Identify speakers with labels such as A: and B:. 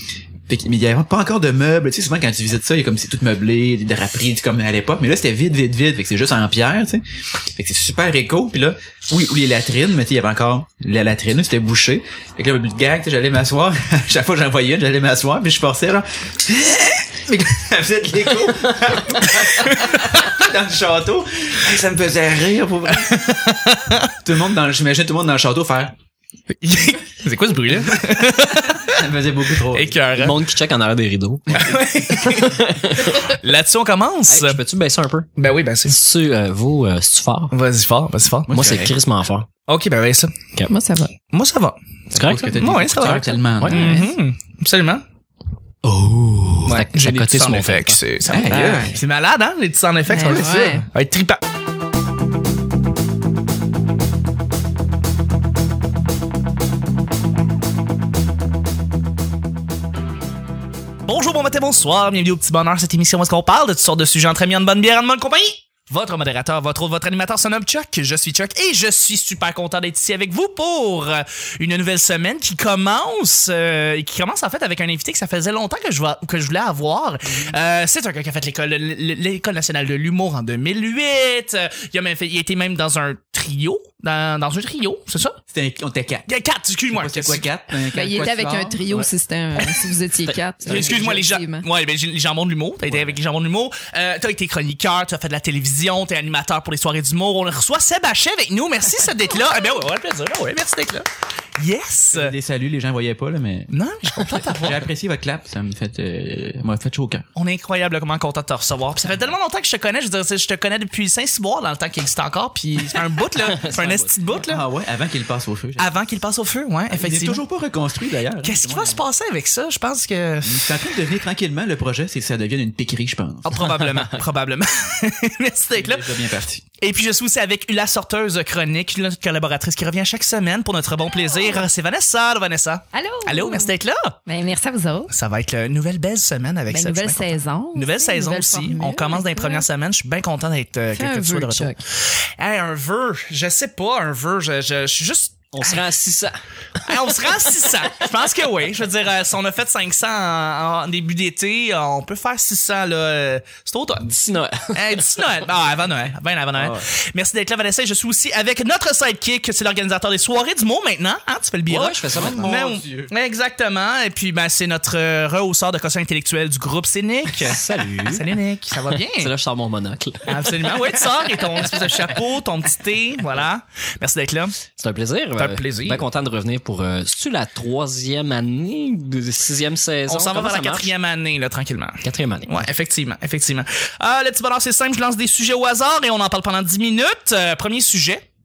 A: Fait que- Mais il y avait pas encore de meubles. Tu sais, souvent quand tu visites ça, il y a comme c'est tout meublé, des draperies, comme à l'époque. Mais là, c'était vide, vide, vide. Fait que c'est juste en pierre, tu sais. Fait que c'est super éco. Puis là, oui, où les latrines, mais tu sais, il y avait encore la latrine, là, c'était bouché. Fait que là, le but de gag, tu sais, j'allais m'asseoir. À chaque fois que j'en voyais une, j'allais m'asseoir, puis je forçais, genre... Mais que ça faisait de l'écho dans le château. Hey, ça me faisait rire pour vrai. tout le monde dans, j'imagine tout le monde dans le château faire.
B: C'est quoi ce bruit-là?
A: Ça me faisait beaucoup trop. rire.
B: Écœurant.
C: Le monde qui check en arrière des rideaux.
B: Là-dessus, on commence.
C: Hey, je peux-tu baisser un peu?
B: Ben oui, ben c'est.
C: C'est-tu euh, vous, euh, c'est-tu fort?
B: Vas-y fort, vas-y fort.
C: Moi, c'est
A: correct.
C: crissement fort.
B: Ok, ben ouais, ça.
D: Moi, ça va.
B: Moi, ça va.
C: C'est correct?
A: Parce que
C: ça?
A: t'as des
B: Ouais, ça va.
A: écouteurs tellement.
C: Ouais.
A: nice.
B: Mhm. Absolument.
C: Oh!
B: Ouais,
C: c'est à
B: des petits
C: côté sur
B: sound
C: mon
B: effects,
C: frère.
B: c'est- ça
A: Hey,
B: va.
A: yeah.
B: C'est malade, hein? Les petits sound effects,
D: Ben
B: ça va
D: ouais.
B: être ça. Ouais, trippant. Bonjour, bon matin, bonsoir, bienvenue au Petit Bonheur, cette émission où est-ce qu'on parle de toutes sortes de sujets entre amis, en bonne bière, en bonne compagnie. Votre modérateur, votre autre, votre animateur se nomme Chuck, je suis Chuck et je suis super content d'être ici avec vous pour euh, une nouvelle semaine qui commence, euh, et qui commence en fait avec un invité que ça faisait longtemps que je, vois- que je voulais avoir. Euh, C'est un gars qui a fait l'école l- l'école nationale de l'humour en 2008, Euh, il a, même fait, il était même dans un trio, dans, dans un trio, c'est ça?
A: C'était un- on était quatre.
B: Il y a quatre, excuse-moi.
A: C'était quoi quatre? Un
D: Ben,
A: quatre
D: il était avec
A: quatuors.
D: un trio
A: Ouais.
D: si, c'était un- si vous étiez quatre.
B: Euh, Excuse-moi, les gens. Ouais, ben, j'ai- les jambons de l'humour. T'as été avec les jambons de l'humour. Euh, t'as été chroniqueur, t'as fait de la télévision, t'es animateur pour les soirées d'humour. On reçoit Seb Hachet avec nous. Merci, Seb, d'être là. Eh ben, ouais, ouais, plaisir. Ben ouais, merci d'être là. Yes!
A: Des saluts, les gens voyaient pas, là, mais.
B: Non, je suis content de t'avoir.
A: J'ai apprécié votre clap, ça me fait, euh, m'a fait chaud au cœur.
B: On est incroyablement content de te recevoir. Puis ça fait tellement longtemps que je te connais. Je veux dire, c'est- je te connais depuis Saint-Cyboire dans le temps qu'il existe encore. Puis c'est un bout, là. C'est un esti de bout, là.
A: Ah ouais, avant qu'il passe au feu.
B: Avant qu'il passe au feu, ouais,
A: Il est
B: Ah, effectivement.
A: toujours pas reconstruit d'ailleurs.
B: Qu'est-ce qui va se passer avec ça? Je pense que.
A: C'est en train de devenir tranquillement le projet, c'est que ça devienne une piquerie, je pense.
B: Ah, probablement, probablement. Merci d'être là.
A: C'est déjà bien parti.
B: Et puis je suis aussi avec la sorteuse chronique, notre collaboratrice qui revient chaque semaine pour notre bon plaisir. C'est Vanessa. Allô, Vanessa.
D: Ah. Allô?
B: Allô, merci d'être là.
D: Ben, merci à vous autres.
B: Ça va être euh, une nouvelle belle semaine avec
D: Ben,
B: ça.
D: nouvelle
B: Je suis bien
D: saison.
B: content. Nouvelle
D: aussi,
B: saison
D: nouvelle
B: aussi.
D: formule. Hein?
B: On commence dans les premières semaines. Je suis bien content d'être euh,
D: Fais un
B: quelque chose de
D: vœu,
B: retour.
D: Chuck.
B: Hey, un vœu, je sais pas, un vœu. Je, je, je suis juste.
C: On se rend à 600.
B: Hey, on se rend à 600. Je pense que oui. Je veux dire, euh, si on a fait 500 en, en début d'été, euh, on peut faire 600 là. euh, C'est automne.
C: D'ici Noël.
B: Hey, d'ici Noël. Ah, avant Noël. Bien avant Noël.
A: Ah ouais.
B: Merci d'être là, Vanessa. Et Je suis aussi avec notre sidekick. C'est l'organisateur des soirées du mot maintenant. Hein, tu fais le bira.
C: Ouais, je fais ça maintenant.
B: Mais-
A: Mon Dieu.
B: Exactement. Et puis, ben, c'est notre euh, rehausseur de quotient intellectuel du groupe, c'est Nick.
C: Salut.
B: Salut Nick, ça Ah. va bien?
C: C'est là que je sors mon monocle.
B: Absolument. Oui, tu sors et ton espèce de chapeau, ton petit thé. Voilà. Merci d'être là.
C: C'est un plaisir.
B: C'est un
C: Euh,
B: plaisir.
C: Bien content de revenir pour. euh, C'est-tu la troisième année, de- sixième saison?
B: On s'en va
C: Comment
B: vers la
C: ça marche?
B: quatrième année, là, tranquillement.
C: Quatrième année.
B: Ouais, effectivement, effectivement. Ah, le petit bonheur, c'est simple. Je lance des sujets au hasard et on en parle pendant 10 minutes. Euh, premier sujet.